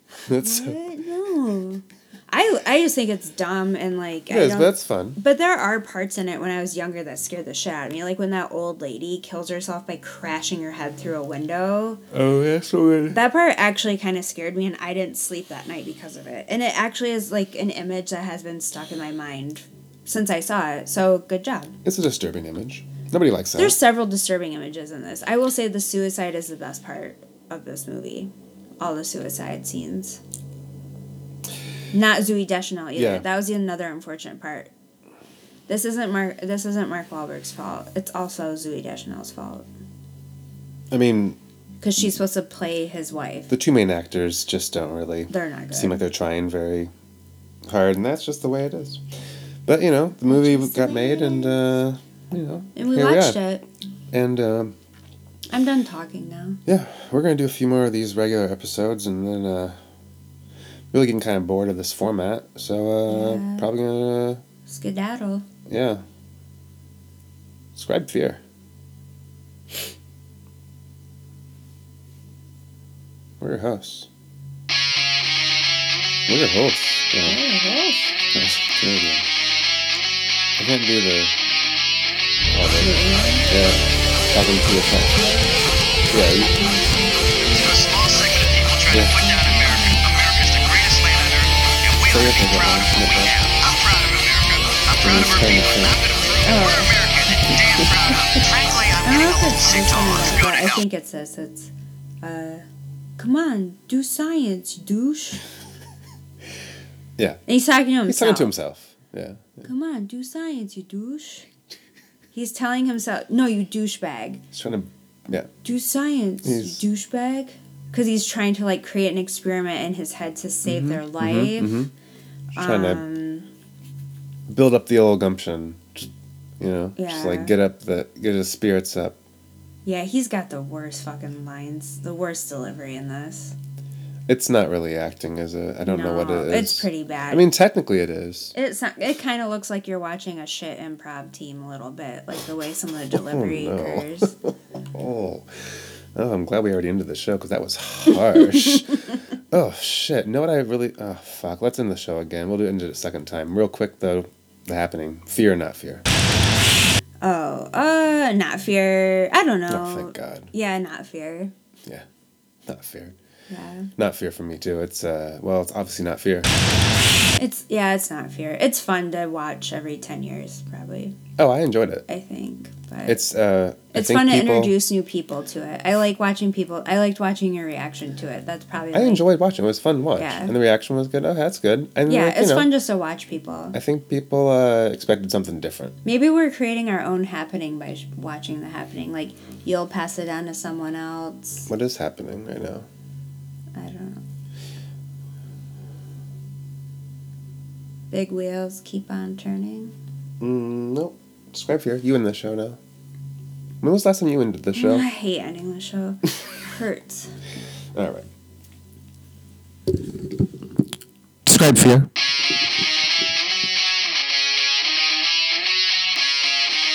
That's what? no I I just think it's dumb and like I Yes, don't- but that's fun. But there are parts in it when I was younger that scared the shit out of me, like when that old lady kills herself by crashing her head through a window. Oh, that's so good. That part actually kind of scared me, and I didn't sleep that night because of it. And it actually is like an image that has been stuck in my mind since I saw it. So good job. It's a disturbing image. Nobody likes that. There's several disturbing images in this. I will say the suicide is the best part of this movie. All the suicide scenes. Not Zooey Deschanel either. Yeah. That was the another unfortunate part. This isn't Mark. This isn't Mark Wahlberg's fault. It's also Zooey Deschanel's fault I mean, because she's supposed to play his wife. the two main actors just don't really They're not good. seem like they're trying very hard, and that's just the way it is. But you know, the movie Just the got way it made, is. and uh, you know, and we here watched we are. it. And um, I'm done talking now. yeah, we're gonna do a few more of these regular episodes, and then uh, really getting kind of bored of this format. So uh, Yeah. probably gonna uh, Skedaddle. yeah, scribe fear. We're your hosts. We're your hosts. Yeah. That's Canadian. I can't do the. all the- Yeah. Talking to the phone. Yeah. you- To a small second of people trying to put down America. America's the greatest land on earth, and we ought to be proud of what we have. I'm proud of America. I'm proud of our people, and I'm gonna prove Oh. it. We're American, and damn proud of it. Frankly, I'm I don't know if getting a little it's sick this to one all or this. not, Go but to I hell. think it's this. It's, uh, come on, do science, douche. Yeah. And he's talking to himself. He's talking to himself. Yeah. Come on, do science, you douche. He's telling himself, no, you douchebag. He's trying to. Do science, He's- you douchebag. Because he's trying to like create an experiment in his head to save their life. mhm. He's trying to Um, build up the old gumption. Just, you know, just Yeah. like get up the get his spirits up. yeah, he's got the worst fucking lines, the worst delivery in this. It's not really acting, is it? I don't know what it is. It's pretty bad. I mean, technically, it is. It's not, it kind of looks like you're watching a shit improv team a little bit, like the way some of the delivery Oh, no. occurs. Oh, oh, I'm glad we already ended the show because that was harsh. oh shit! Know what I really? Oh fuck! Let's end the show again. We'll do end it a second time, real quick though. The happening, fear or not fear. Oh, uh, not fear. I don't know. Oh, thank God. Yeah, not fear. Yeah, not fear. Yeah, Not fear for me too. It's uh, well, it's obviously not fear. it's yeah, it's not fear. It's fun to watch every ten years, probably. Oh, I enjoyed it. I think, but It's uh, I it's think fun to people- introduce new people to it. I like watching people. I liked watching your reaction to it. That's probably. I like- enjoyed watching. It was fun to watch, Yeah. and the reaction was good. Oh, that's good. And Yeah, like, you it's know, fun just to watch people. I think people uh, expected something different. Maybe we're creating our own happening by sh- watching the happening. Like you'll pass it on to someone else. What is happening right now? I don't know. Big wheels keep on turning. Mm, nope. Describe fear. You in the show now. When was the last time you ended the show? I hate ending the show. Hurts. All right. Describe fear.